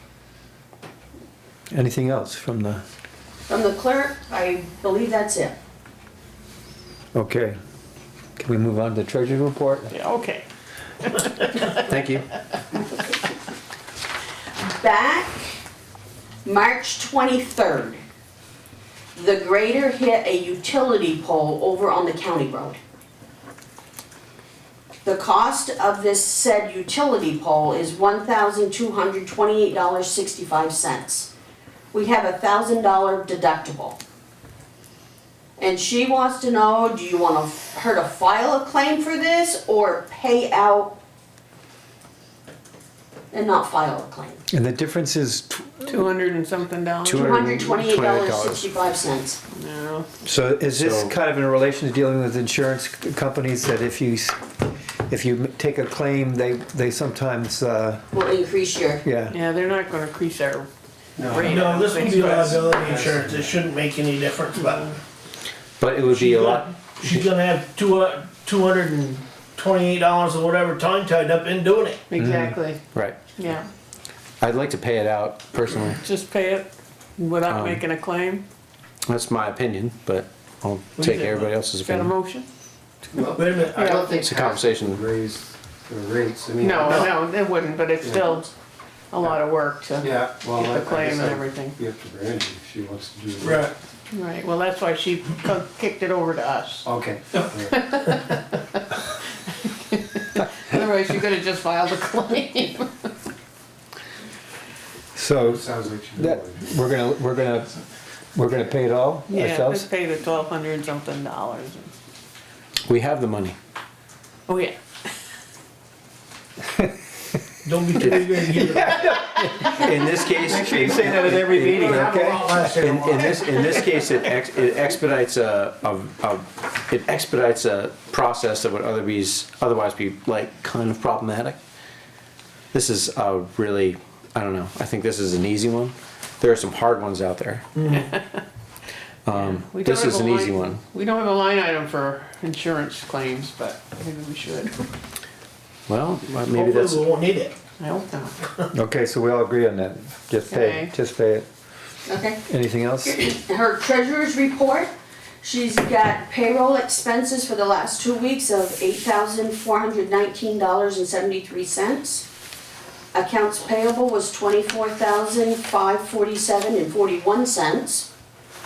Anything else from the, From the clerk, I believe that's it. okay. Can we move on to treasury report? Yeah, okay. Thank you. Back March 23rd, the grader hit a utility pole over on the county road. The cost of this said utility pole is $1,228.65. We have a $1,000 deductible. And she wants to know, do you want to- her to file a claim for this or pay out and not file a claim? And the difference is, tw- Two hundred and something dollars. Two- $228.65. No, so is this So- kind of in relation to dealing with insurance c- companies that if you, s- if you m- take a claim, they, they sometimes, uh, Will increase your, yeah. yeah, they're not gonna increase our rate. No, this would be Because- liability insurance, it shouldn't make any difference, but. But it would be she's a gonna- lot, She's gonna have two, uh, two hundred and twenty-eight dollars or whatever time tied up in doing Mm-hmm. it. Exactly, right. yeah. I'd like to pay it out personally. Just pay it without Um, making a claim. That's my opinion, but I'll do you take think, everybody Mike? else's Got a opinion. motion? Wait a minute, I I- don't think. It's a conversation. Raise the rates, I mean. No, no, it wouldn't, but it's still a lot of work to Yeah, well. get I- I the claim guess and I'd everything. Be up to Brandy if she wants to do it. right, Right, well, that's why she co- kicked it over to us. Okay. all right. Otherwise, you could have just filed a claim. So Sounds like she. that, we're gonna, we're gonna, we're gonna pay it all Yeah, let's ourselves? pay the twelve hundred something dollars. We have the money. Oh, yeah. don't be too eager to give it up. In this case. You say that at every meeting, okay? In, in this, in this case, it ex- it expedites a, a- a- it expedites a process that would otherwise, otherwise be like kind of problematic. This is a really, I don't know, I think this is an easy one. There are some hard ones out there. Um, We don't this have is a an easy line- one. We don't have a line item for insurance claims, but maybe we should. Well, uh, maybe that's, Hopefully we won't need it. I hope not. Okay, so we all agree on that. Just pay, Okay. just pay it. okay. Anything else? Her treasurer's report, she's got payroll expenses for the last two weeks of eight thousand four hundred nineteen dollars and seventy-three cents. Accounts payable was twenty-four thousand five forty-seven and forty-one cents.